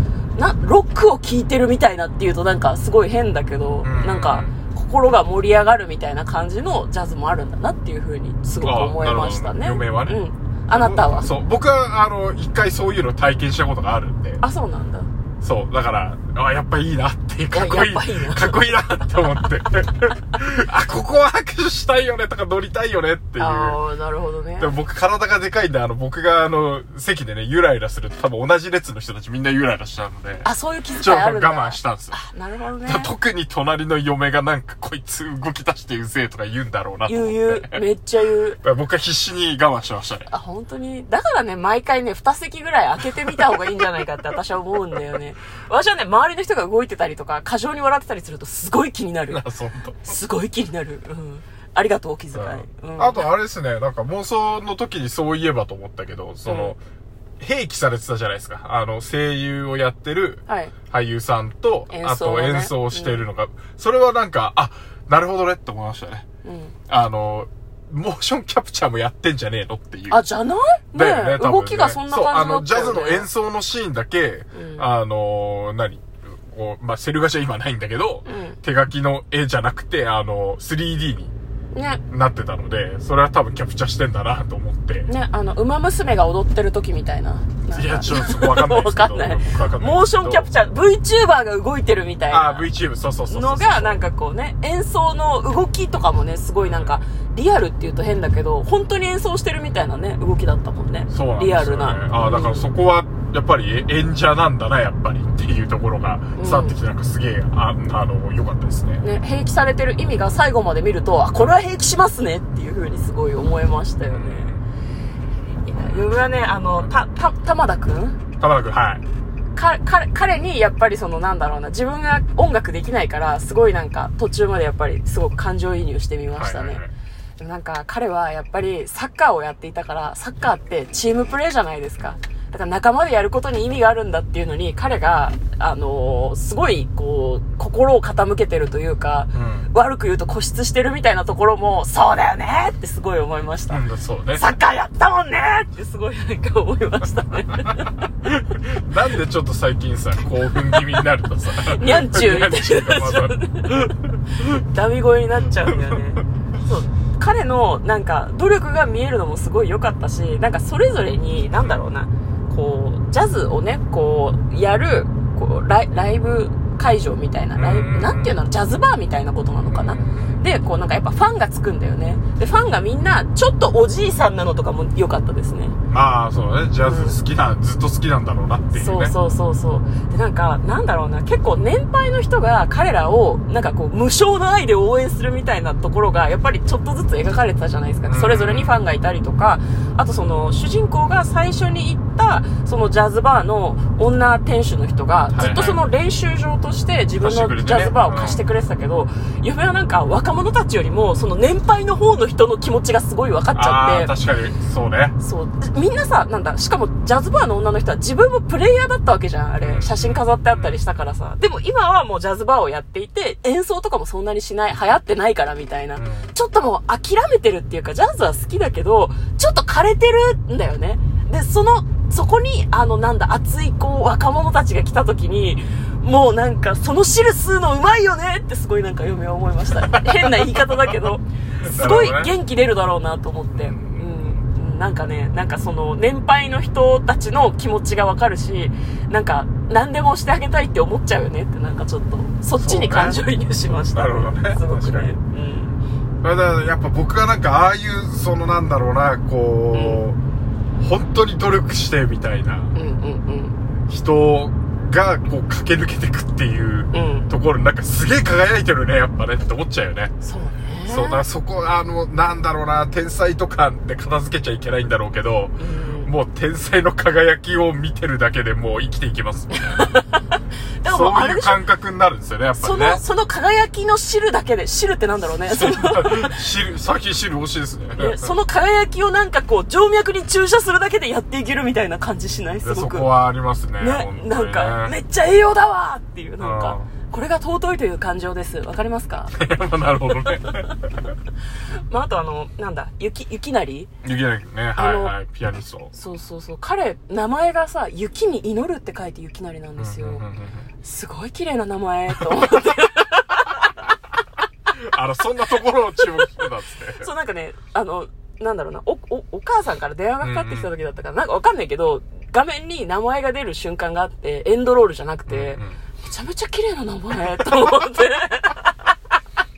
な、ロックを聴いてるみたいなっていうとなんかすごい変だけど、うんなんか、心が盛り上がるみたいな感じのジャズもあるんだなっていうふうにすごく思いましたね。あなるほど嫁はねうん。あなたはそう、僕は、あの、一回そういうの体験したことがあるんで。あ、そうなんだ。そう。だから、あ、やっぱいいなっていう、やかっこいい。やっぱいいなかっこいいなって思って。 あ、ここは握手したいよねとか乗りたいよねっていう。ああ、なるほどねで。も僕体がでかいんで、あの、僕があの、席でね、ゆらゆらすると多分同じ列の人たちみんなゆらゆらしちゃうので、あ、そういう気遣ちょいっとあるんだ。我慢したんですよ。あ。なるほどね。特に隣の嫁がなんかこいつ動き出してうぜえとか言うんだろうなと言思うって。言う。めっちゃ言う。僕は必死に我慢してましたね。 あ、本当に。だからね、毎回ね、二席ぐらい開けてみた方がいいんじゃないかって私は思うんだよね。私はね、周りの人が動いてたりとか、過剰に笑ってたりするとすごい気になるな。そんと。すごい気になる。うん。ありがとう、お気遣い。うん。あとあれですね、なんか妄想の時にそういえばと思ったけど、その、併記されてたじゃないですか。あの、声優をやってるはい。俳優さんと、演あ奏をとね演奏をしているのが、それはなんか、あ、なるほどねって思いましたね。うん。あの、モーションキャプチャーもやってんじゃねえのっていう。あ、じゃないねだよね、多分ね動きがそんな感じだったそよ、ね。う、あの、ジャズの演奏のシーンだけ、うんあの、何こうまあ、セルガシは今ないんだけど、うん手書きの絵じゃなくて、あの、3D にね。なってたので、それは多分キャプチャーしてんだなと思って。ね、あの、馬娘が踊ってる時みたいな。なんかいや、ちょっとそこわかんない でわすけかど。んない僕わかんないモーションキャプチャャー。ー、VTuber が動いてるみたいな。あー、VTube、そうそうそうそう。のがなんかこうね演奏の動きとかもねすごいなんかリアルっていうと変だけど本当に演奏してるみたいなね動きだったもんねそうなんですリよ、アね。ルなああ、だからそこは、やっぱりえ演者なんだな、やっぱりっていうところが伝わってきて、なんかすげえ、ああの、良かったですね。ね兵器されてる意味が最後まで見るとあこれは兵器しますねっていう風にすごい思いましたよねいや僕はねあのたた玉田くん田村君、はい。か彼彼にやっぱりそのなんだろうな自分が音楽できないからすごいなんか途中までやっぱりすごく感情移入してみましたね、はいはいはいなんか彼はやっぱりサッカーをやっていたから、サッカーってチームプレーじゃないですか。だから仲間でやることに意味があるんだっていうのに、彼が、あのーすごい、こう、心を傾けてるというか、うん悪く言うと固執してるみたいなところも、そうだよねってすごい思いました。うん、そうね。サッカーやったもんねってすごいなんか思いましたね。なんでちょっと最近さ、興奮気味になるとさ、 にゃんちゅうみたいなにゃんちゅうが混ざるダミ声になっちゃうんだよ ねそう彼のなんか努力が見えるのもすごい良かったしなんかそれぞれになんだろうなこうジャズをねこうやるこうライライブ会場みたいなライうんブなんていうのジャズバーみたいなことなのかなでこうなんかやっぱファンがつくんだよねでファンがみんなちょっとおじいさんなのとかも良かったですねああ、そうね。ジャズ好きな、ずっと好きなんだろうなっていうそうね。そうそうそうでなんかなんだろうな結構年配の人が彼らをなんかこう無償の愛で応援するみたいなところがやっぱりちょっとずつ描かれてたじゃないですか、うんそれぞれにファンがいたりとかあとその主人公が最初に行ったそのジャズバーの女店主の人がいはいずっとその練習場として自分のジャズバーを貸してくれてたけど、嫁はなんか若者たちよりもその年配の方の人の気持ちがすごい分かっちゃっあてあ、確かに、そうね。そうみんなさなんだしかもジャズバーの女の人は自分もプレイヤーだったわけじゃんあうんれ写真飾ってあったりしたからさでも今はもうジャズバーをやっていて演奏とかもそんなにしない流行ってないからみたいな、うんちょっともう諦めてるっていうかジャズは好きだけどちょっと枯れてるんだよねでそのそこにあのなんだ熱いこう若者たちが来た時にもうなんかその汁吸うのうまいよねってすごいなんか嫁は思いました 変な言い方だけどすごいなるほどね元気出るだろうなと思って、ううんん、なんかねなんかその年配の人たちの気持ちがわかるしなんか何でもしてあげたいって思っちゃうよねってなんかちょっとそっちに感情移入しました、なるほど ねすごく確かにね、うんそれでやっぱ僕がなんか、ああいう、そのなんだろうな、こう、本当に努力してみたいなうんうん人が、こう、駆け抜けてくっていううんうんところ、なんかすげえ輝いてるね、やっぱね、って思っちゃうよね。そうねそう、だからそこ、あの、なんだろうな、天才とかで片付けちゃいけないんだろうけど、うんもう天才の輝きを見てるだけでもう生きていけますみたい でな。ももうそあういれうでしょ感覚になるんですよね、やっぱそりねの、。その輝きの汁だけで、汁ってなんだろうね。 その、汁、先汁欲しいですね。ねその輝きをなんかこう、静脈に注射するだけでやっていけるみたいな感じしないすでごそく。こはありますね。本当ね、になんか、めっちゃ栄養だわーっていう、なんかう、これが尊いという感情です。わかりますかまあなるほどね。 まあ、あとあの、なんだ、ゆき、ゆきなりゆきなりね、あはいのはい、ピアニスト。 そうそうそう。彼、名前がさ、雪に祈るって書いて雪なりなんですうんうんうよんう。んすごい綺麗な名前、と思って あの、そんなところを注目してたんで すね。そうなんかね、あの、なんだろうな、お、お、お母さんから電話がかかってきた時だったから、なんかわかんないけど、画面に名前が出る瞬間があって、エンドロールじゃなくて、うんうんめちゃめちゃ綺麗な名前と思 って。